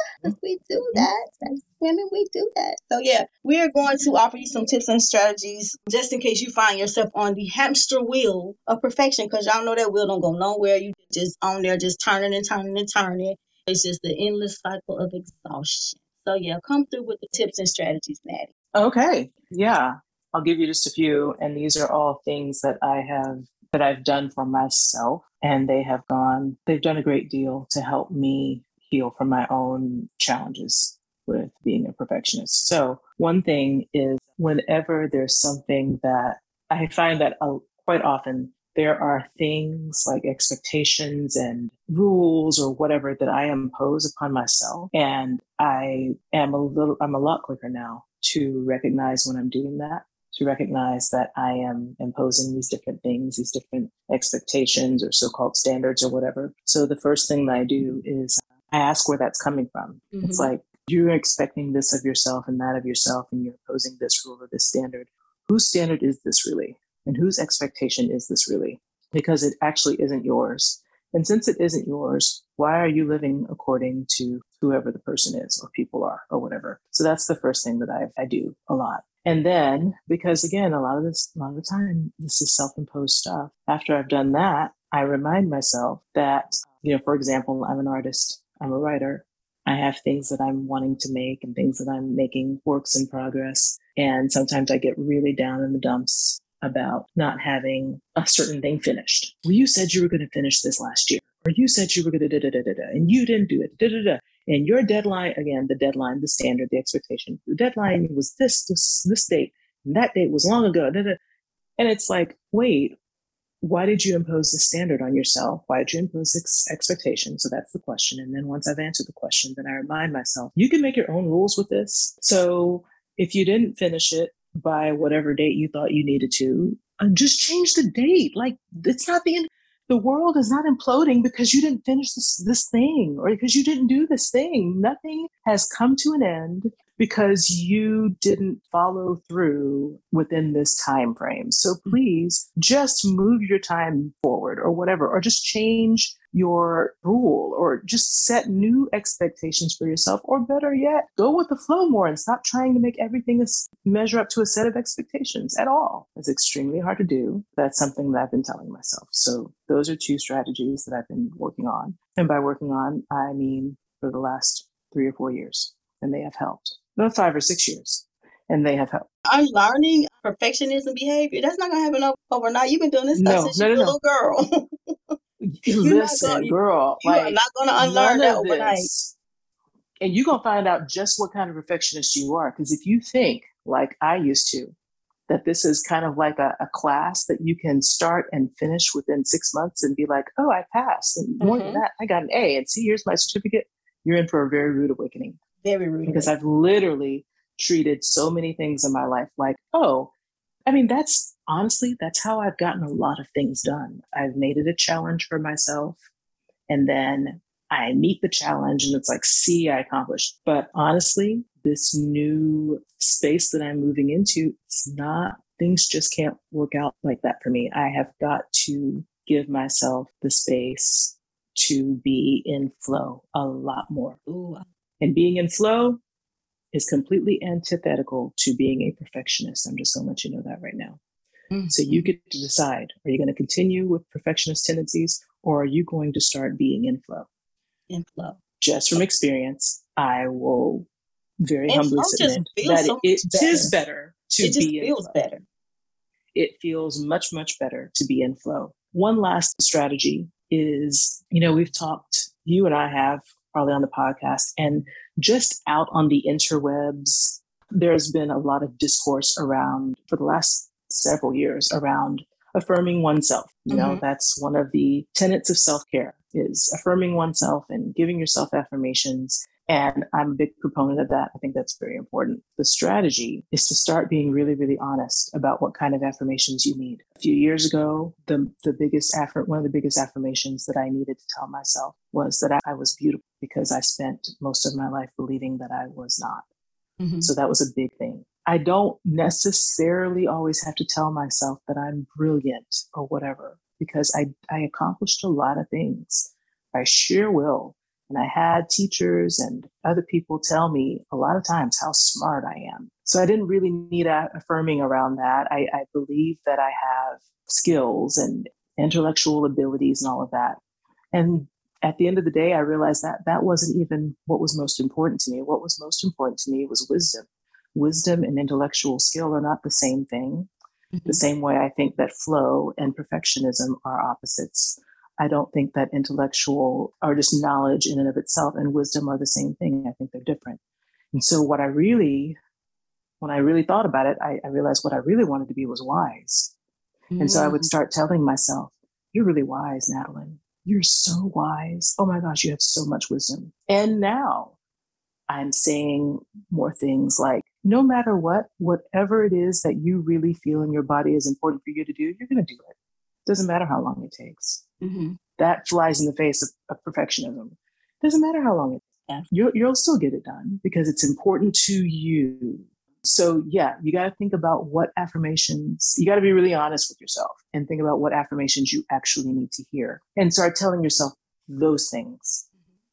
If we do mm-hmm. that. As women, we do that. So yeah, we are going to offer you some tips and strategies just in case you find yourself on the hamster wheel of perfection. Because y'all know that wheel don't go nowhere. You just on there, just turning and turning and turning. It's just the endless cycle of exhaustion. So yeah, come through with the tips and strategies, Natty. Okay. Yeah. I'll give you just a few. And these are all things that I have that I've done for myself. And they have gone, they've done a great deal to help me heal from my own challenges with being a perfectionist. So one thing is whenever there's something that I find that uh, quite often there are things like expectations and rules or whatever that I impose upon myself. And I am a little, I'm a lot quicker now to recognize when I'm doing that, to recognize that I am imposing these different things, these different expectations or so called standards or whatever. So the first thing that I do is I ask where that's coming from. It's like, you're expecting this of yourself and that of yourself, and you're imposing this rule or this standard. Whose standard is this really? And whose expectation is this really? Because it actually isn't yours. And since it isn't yours, why are you living according to whoever the person is or people are or whatever? So that's the first thing that I, I do a lot. And then, because again, a lot of this, a lot of the time, this is self imposed stuff. After I've done that, I remind myself that, you know, for example, I'm an artist, I'm a writer, I have things that I'm wanting to make and things that I'm making works in progress. And sometimes I get really down in the dumps about not having a certain thing finished. Well, you said you were going to finish this last year, or you said you were going to da da da da da, and you didn't do it. Da da da. And your deadline, again, the deadline, the standard, the expectation, the deadline was this, this, this date, and that date was long ago. Da, da. And it's like, wait, why did you impose the standard on yourself? Why did you impose this expectation? So that's the question. And then once I've answered the question, then I remind myself, you can make your own rules with this. So if you didn't finish it by whatever date you thought you needed to, uh, just change the date. Like it's not the end. The world is not imploding because you didn't finish this, this thing or because you didn't do this thing. Nothing has come to an end because you didn't follow through within this time frame. So mm-hmm. please just move your time forward or whatever, or just change your rule or just set new expectations for yourself. Or better yet, go with the flow more and stop trying to make everything measure up to a set of expectations at all. It's extremely hard to do. That's something that I've been telling myself. So those are two strategies that I've been working on. And by working on, I mean for the last three or four years, and they have helped. No, five or six years, and they have helped. Unlearning perfectionism behavior, that's not going to happen overnight. You've been doing this stuff No, since no, you were no, a little girl. Listen, gonna- girl, you are like not going to unlearn that overnight. this. And you're gonna find out just what kind of perfectionist you are. Because if you think, like I used to, that this is kind of like a, a class that you can start and finish within six months and be like, oh, I passed. And more than Mhm. that, I got an A. And see, here's my certificate. You're in for a very rude awakening Very rude. because I've literally treated so many things in my life like, oh, I mean, that's honestly, that's how I've gotten a lot of things done. I've made it a challenge for myself. And then I meet the challenge and it's like, see, I accomplished. But honestly, this new space that I'm moving into, it's not, things just can't work out like that for me. I have got to give myself the space to be in flow a lot more. Ooh, And being in flow is completely antithetical to being a perfectionist. I'm just going to let you know that right now. So you mm-hmm. get to decide are you going to continue with perfectionist tendencies or are you going to start being in flow? in flow. Just from experience, I will very And humbly submit that so it much is better to It just be in feels flow. better. It feels much, much better to be in flow. One last strategy is, you know, we've talked, you and I have probably on the podcast and just out on the interwebs, there's been a lot of discourse around for the last several years around affirming oneself. You know, Mhm. that's one of the tenets of self-care is affirming oneself and giving yourself affirmations. And I'm a big proponent of that. I think that's very important. The strategy is to start being really, really honest about what kind of affirmations you need. A few years ago, the, the biggest affirm, one of the biggest affirmations that I needed to tell myself was that I was beautiful because I spent most of my life believing that I was not. Mhm. So that was a big thing. I don't necessarily always have to tell myself that I'm brilliant or whatever because I, I accomplished a lot of things by sheer will. And I had teachers and other people tell me a lot of times how smart I am. So I didn't really need affirming around that. I, I believe that I have skills and intellectual abilities and all of that. And at the end of the day, I realized that that wasn't even what was most important to me. What was most important to me was wisdom. Wisdom and intellectual skill are not the same thing. The Mhm. same way I think that flow and perfectionism are opposites. I don't think that intellectual or just knowledge in and of itself and wisdom are the same thing. I think they're different. And so what I really, when I really thought about it, I, I realized what I really wanted to be was wise. And so I would Mm. start telling myself, you're really wise, Natalie. You're so wise. Oh my gosh, you have so much wisdom. And now I'm saying more things like, no matter what, whatever it is that you really feel in your body is important for you to do, you're going to do it. Doesn't matter how long it takes. Mhm. That flies in the face of, of perfectionism. Doesn't matter how long it Yeah. takes. You'll, you'll still get it done because it's important to you. So yeah, you got to think about what affirmations, you got to be really honest with yourself and think about what affirmations you actually need to hear and start telling yourself those things